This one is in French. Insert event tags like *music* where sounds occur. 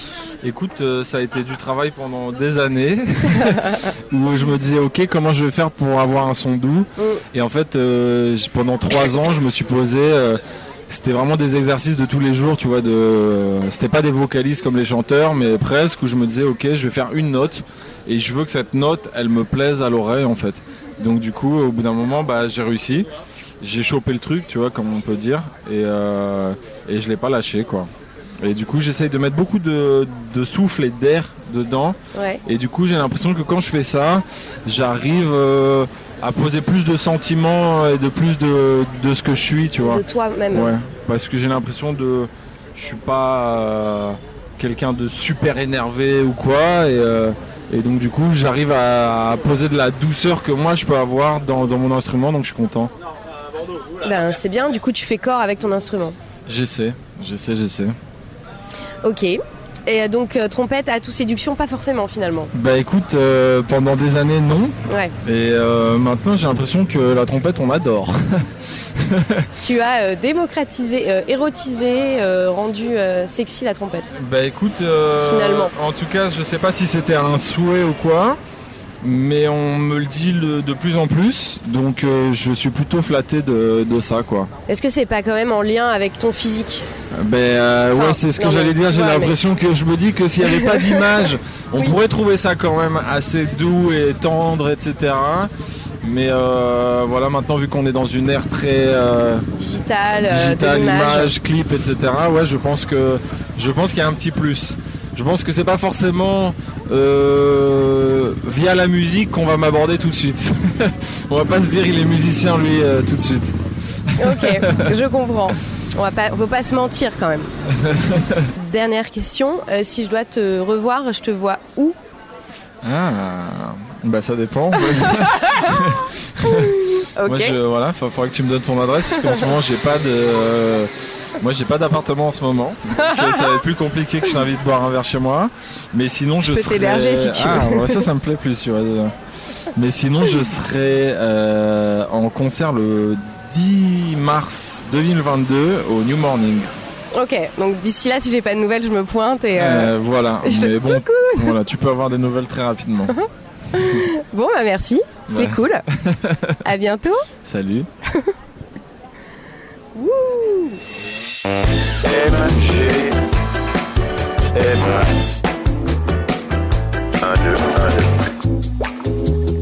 Écoute, euh, ça a été du travail pendant des années *laughs* où je me disais ok comment je vais faire pour avoir un son doux Mm. et en fait euh, j- pendant trois ans je me suis posé euh, c'était vraiment des exercices de tous les jours tu vois de c'était pas des vocalistes comme les chanteurs mais presque où je me disais ok je vais faire une note et je veux que cette note elle me plaise à l'oreille en fait donc du coup au bout d'un moment bah j'ai réussi j'ai chopé le truc tu vois comme on peut dire et euh, et je l'ai pas lâché quoi et du coup j'essaye de mettre beaucoup de, de souffle et d'air dedans Ouais. et du coup, j'ai l'impression que quand je fais ça, j'arrive euh, à poser plus de sentiments et de plus de, de ce que je suis, tu vois. De toi-même. Ouais, parce que j'ai l'impression de. Je suis pas euh, quelqu'un de super énervé ou quoi. Et, euh, et donc, du coup, j'arrive à, à poser de la douceur que moi je peux avoir dans, dans mon instrument, donc je suis content. Ben, c'est bien, du coup tu fais corps avec ton instrument. J'essaie, j'essaie, j'essaie. Ok. Et donc euh, trompette à tout séduction, pas forcément finalement. Bah écoute, euh, pendant des années, non. Ouais. Et euh, maintenant, j'ai l'impression que la trompette, on adore. Tu as euh, démocratisé, euh, érotisé, euh, rendu euh, sexy la trompette. *laughs* Bah écoute, euh, Finalement. en tout cas, je sais pas si c'était un souhait ou quoi, mais on me le dit le- de plus en plus, donc euh, je suis plutôt flatté de, de ça, quoi. Est-ce que c'est pas quand même en lien avec ton physique Euh, Ben euh, Enfin, ouais, c'est ce que non, mais j'allais dire. tu J'ai vois, mais- l'impression que je me dis que s'il n'y *laughs* avait pas d'image, on Oui. pourrait trouver ça quand même assez doux et tendre, etc. Mais euh, voilà, maintenant vu qu'on est dans une ère très euh, digital, euh, digital, de l'image image, clip, etc. Ouais, je pense que je pense qu'il y a un petit plus. Je pense que c'est pas forcément euh, via la musique qu'on va m'aborder tout de suite. *laughs* On va pas se dire il est musicien lui euh, tout de suite. *laughs* Ok, je comprends. On va pas, faut pas se mentir quand *laughs* même. Dernière question, euh, si je dois te revoir, je te vois où Ah, bah ça dépend. Ok. Moi, je, voilà, fa- faudrait que tu me donnes ton adresse parce qu'en ce moment j'ai pas de, euh, moi j'ai pas d'appartement en ce moment. Donc, euh, ça va être plus compliqué que je t'invite boire un verre chez moi. Mais sinon je, peux serais. t'héberger si tu Ah, veux. ouais, ça, ça me plaît plus. tu vois, déjà. Mais sinon je serai euh, en concert le 10 mars 2022 au New Morning. Ok, donc d'ici là, si j'ai pas de nouvelles, je me pointe et. euh, Euh, voilà. *laughs* je- Uh-huh. Mais bon, voilà, tu peux avoir des nouvelles très rapidement. Bon, bah merci, c'est Ouais. cool. à bientôt. Salut. MG. M. 1, 2, 1, 2.